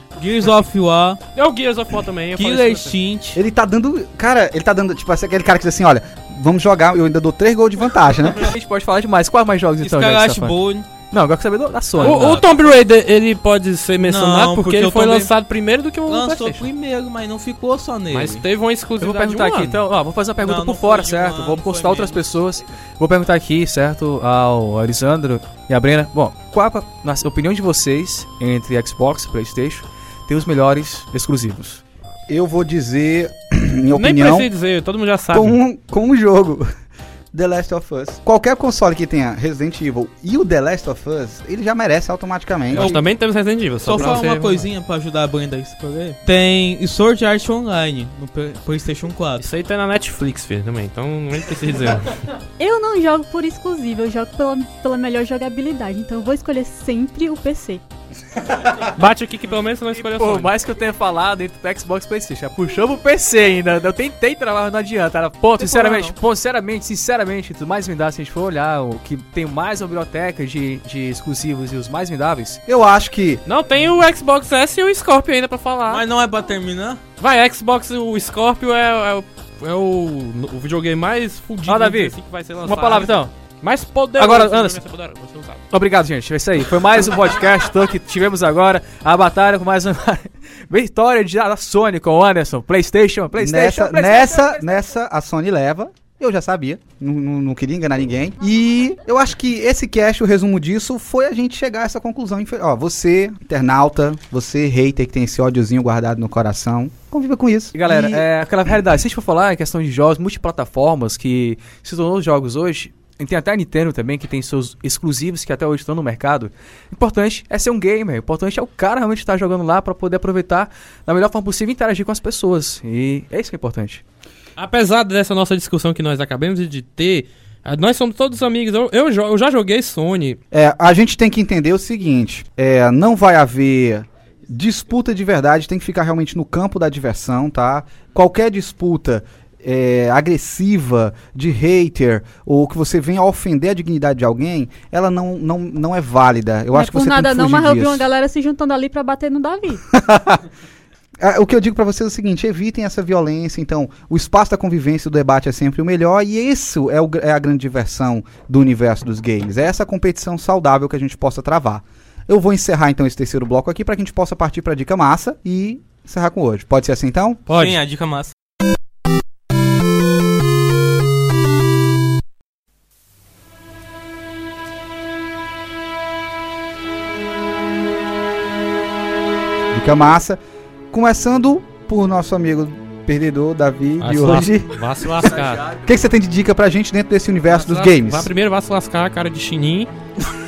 Gears of War, É o Gears of War também. eu falei Killer isso pra você. Instinct. Ele tá dando. Cara, ele tá dando. Tipo, aquele cara que diz assim: olha, vamos jogar, eu ainda dou três gols de vantagem, né? A gente pode falar demais. Quais mais jogos então, já que você tá Skylash falando? Bone. Não, agora eu quero saber do- da Sony. O, o Tomb Raider, ele pode ser mencionado Não, porque, porque ele o foi Tomb- lançado primeiro do que o Lançou PlayStation. primeiro, mas não ficou só nele. Mas teve uma Eu vou exclusividade perguntar de um aqui, ano. então, ó, vou fazer uma pergunta Não, por não fora, foi de um certo? ano, vou foi consultar outras mesmo. pessoas. Vou perguntar aqui, certo, ao Elisandro e a Brena. Bom, qual a na opinião de vocês entre Xbox e Playstation tem os melhores exclusivos? Eu vou dizer, minha Nem opinião, precisa dizer, todo mundo já sabe. com um, com um jogo. The Last of Us. Qualquer console que tenha Resident Evil e o The Last of Us, ele já merece automaticamente. Nós também temos Resident Evil. Só pra falar você- uma coisinha pra ajudar a Brenda aí, se puder. Tem Sword Art Online no P- PlayStation 4. Isso aí tá na Netflix, filho, também. Então nem precisa dizer. Eu não jogo por exclusivo, eu jogo pela, pela melhor jogabilidade, então eu vou escolher sempre o PC. Bate aqui que pelo menos você não escolheu a Por Sony. mais que eu tenha falado entre o Xbox e Playstation, já puxou pro PC ainda. Eu tentei trabalhar, mas não adianta. Era, pô, sinceramente, pô, sinceramente, sinceramente, tu mais vendável, se a gente for olhar o que tem mais uma biblioteca de, de exclusivos e os mais vendáveis, Eu acho que Não, tem o Xbox S e o Scorpio ainda pra falar. Mas não é pra terminar? Vai, Xbox, o Scorpio é, é o- é o, o videogame mais fudido Ó, Davi, assim, que vai ser lançado. uma palavra então. Mais poderoso. Agora, né, vai Anderson. ser poderoso, vai ser usado. Obrigado, gente. É isso aí. Foi mais um podcast então, que tivemos agora. A batalha com mais uma vitória de da Sony com o Anderson. PlayStation, PlayStation. nessa, nessa, nessa a Sony leva. Eu já sabia, não, não- não queria enganar ninguém. E eu acho que esse cast, o resumo disso, foi a gente chegar a essa conclusão. infe- Ó, você, internauta, você, hater que tem esse ódiozinho guardado no coração, conviva com isso. E galera, E- é aquela realidade. Se a gente for falar em questão de jogos, multiplataformas que se tornou jogos hoje. e Tem até a Nintendo também, que tem seus exclusivos que até hoje estão no mercado. O importante é ser um gamer. O importante é o cara realmente estar jogando lá pra poder aproveitar da melhor forma possível e interagir com as pessoas. E é isso que é importante. Apesar dessa nossa discussão que nós acabamos de ter, ah, nós somos todos amigos. Eu, eu, jo- eu já joguei Sony. É, a gente tem que entender o seguinte: é, não vai haver disputa de verdade, tem que ficar realmente no campo da diversão, tá? Qualquer disputa é, agressiva, de hater, ou que você venha a ofender a dignidade de alguém, ela não, não, não é válida. Eu não acho é que por você nada tem que não, fugir mas eu vi disso. uma galera se juntando ali pra bater no Davi. Ah, O que eu digo pra vocês é o seguinte: evitem essa violência. Então, o espaço da convivência e do debate é sempre o melhor, e isso é, o gr- é a grande diversão do universo dos games. É essa competição saudável que a gente possa travar. Eu vou encerrar então esse terceiro bloco aqui pra que a gente possa partir pra dica massa e encerrar com hoje. Pode ser assim então? Pode. Sim, a dica massa. Dica massa. Começando por nosso amigo perdedor, Davi, Vai de se hoje. é. lascar. Vá se lascar. O que, que você tem de dica pra gente dentro desse universo dos Vá- games? Vá primeiro, vá se lascar a cara de chininho.